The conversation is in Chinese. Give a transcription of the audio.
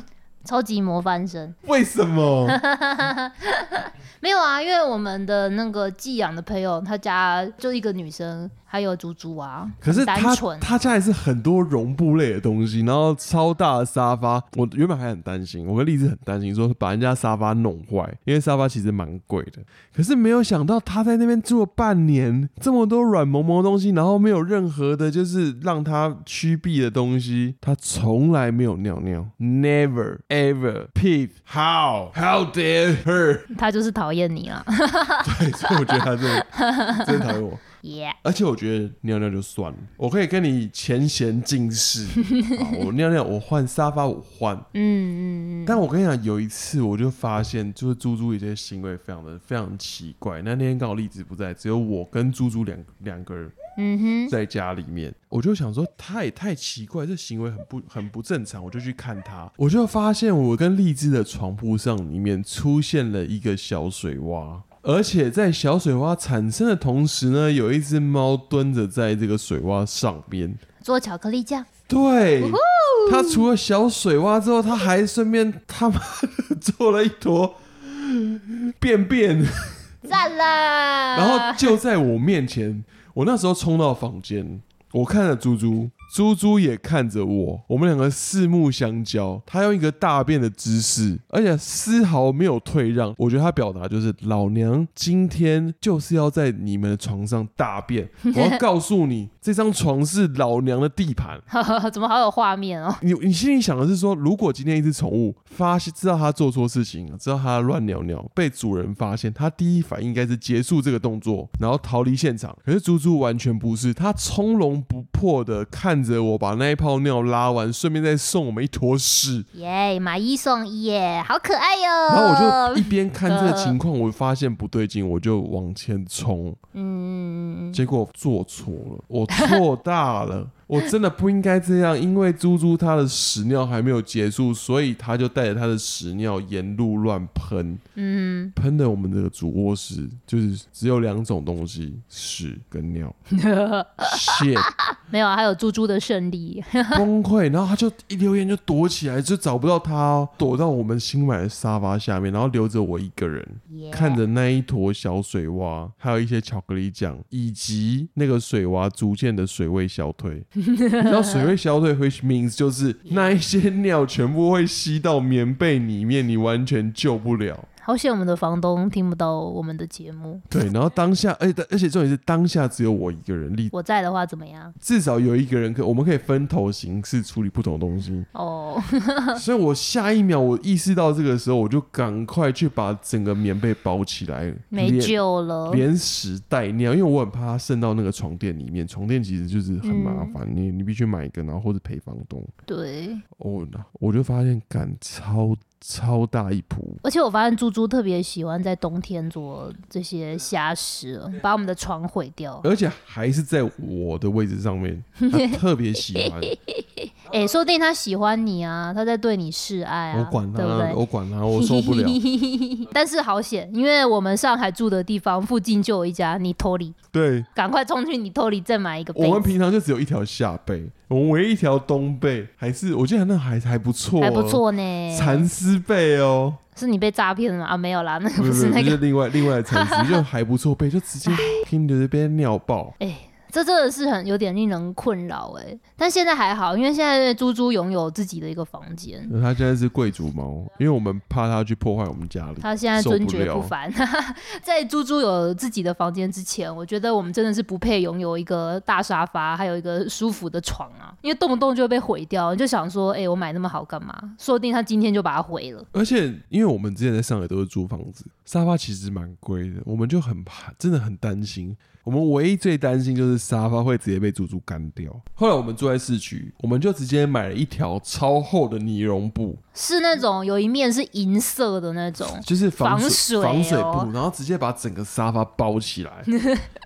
超级模范生为什么？没有啊，因为我们的那个寄养的朋友，他家就一个女生，还有猪猪啊，可是很单他纯。他家也是很多绒布类的东西，然后超大的沙发，我原本还很担心，我跟荔枝很担心说把人家沙发弄坏，因为沙发其实蛮贵的。可是没有想到他在那边住了半年，这么多软萌萌的东西，然后没有任何的就是让他驱避的东西，他从来没有尿尿，never ever peep how how dare her？ 他就是讨厌你啊对，所以我觉得他真的真的讨厌我。 ，Yeah，而且我觉得尿尿就算了，我可以跟你前嫌尽释。好我尿尿，我换沙发，我换。嗯嗯嗯，但我跟你讲，有一次我就发现，就是猪猪有些行为非常的非常奇怪。那天刚好荔枝不在，只有我跟猪猪两两个人嗯哼，在家里面，我就想说，他也太奇怪，这行为很不很不正常。我就去看他，我就发现我跟荔枝的床铺上里面出现了一个小水洼。而且在小水洼产生的同时呢，有一只猫蹲着在这个水洼上边。做巧克力酱，对，它除了小水洼之后，它还顺便他妈的做了一坨便便。赞啦！然后就在我面前，我那时候冲到房间，我看了猪猪，猪猪也看着我，我们两个四目相交。他用一个大便的姿势，而且丝毫没有退让。我觉得他表达就是：老娘今天就是要在你们的床上大便，我要告诉你，这张床是老娘的地盘。 怎么好有画面哦？你你心里想的是说，如果今天一只宠物发现知道它做错事情了，知道它乱尿尿被主人发现，它第一反应应该是结束这个动作，然后逃离现场。可是猪猪完全不是，它从容不迫的看着我把那一泡尿拉完，顺便再送我们一坨屎。耶、买一送一耶，好可爱哟、然后我就嗯一边看这个情况，我发现不对劲，我就往前冲，嗯，结果做错了，我错大了，我真的不应该这样。因为猪猪它的屎尿还没有结束，所以它就带着它的屎尿沿路乱喷，嗯，喷的我们这个主卧室就是只有两种东西，屎 跟尿，shit 没有啊，还有猪猪的胜利，崩溃。然后他就一溜烟就躲起来，就找不到他、哦，躲到我们新买的沙发下面，然后留着我一个人。耶看着那一坨小水蛙，还有一些巧克力酱，以及那个水蛙逐渐的水位消退。你知道水位消退，which means 就是那一些尿全部会吸到棉被里面，你完全救不了。好险我们的房东听不到我们的节目，对，然后当下，而且而且重点是当下只有我一个人立，我在的话怎么样？至少有一个人可，我们可以分头形式处理不同的东西。哦，所以我下一秒我意识到这个时候，我就赶快去把整个棉被包起来，没连救了，连屎带尿，因为我很怕它渗到那个床垫里面。床垫其实就是很麻烦，嗯你你必须买一个，然后或者赔房东。对。哦，嗯我就发现感超超大一扑，而且我发现猪猪特别喜欢在冬天做这些虾食，把我们的床毁掉。而且还是在我的位置上面，他特别喜 欢。哎、说不定他喜欢你啊，他在对你示爱啊，我管他对不对，？我管他，我受不 了。但是好险，因为我们上海住的地方附近就有一家你托里，对赶快冲去你托里再买一个我被们子，平常就只有一条下背，我们唯一一条东背，还是我记得那还还不错、哦还不。错呢。蚕丝被哦，是你被诈骗了吗？啊，没有啦，那个不 不是是那个不是。另外另外的蚕 丝，就还不错被，就直接听着这边尿爆。哎、这真的是很有点令人困扰哎、但现在还好，因为现在猪猪拥有自己的一个房间。那它现在是贵族猫，因为我们怕它去破坏我们家里。他现在尊爵嗯受不不了凡， 在猪猪有自己的房间之前，我觉得我们真的是不配拥有一个大沙发，还有一个舒服的床啊，因为动不动就会被毁掉。你就想说，哎、我买那么好干嘛？说不定他今天就把它毁了。而且，因为我们之前在上海都是租房子，沙发其实蛮贵的，我们就很怕，真的很担心。我们唯一最担心就是沙发会直接被猪猪干掉。后来我们住在市区，我们就直接买了一条超厚的尼龙布，是那种有一面是银色的那种，就是防防水水哦防水布，然后直接把整个沙发包起来，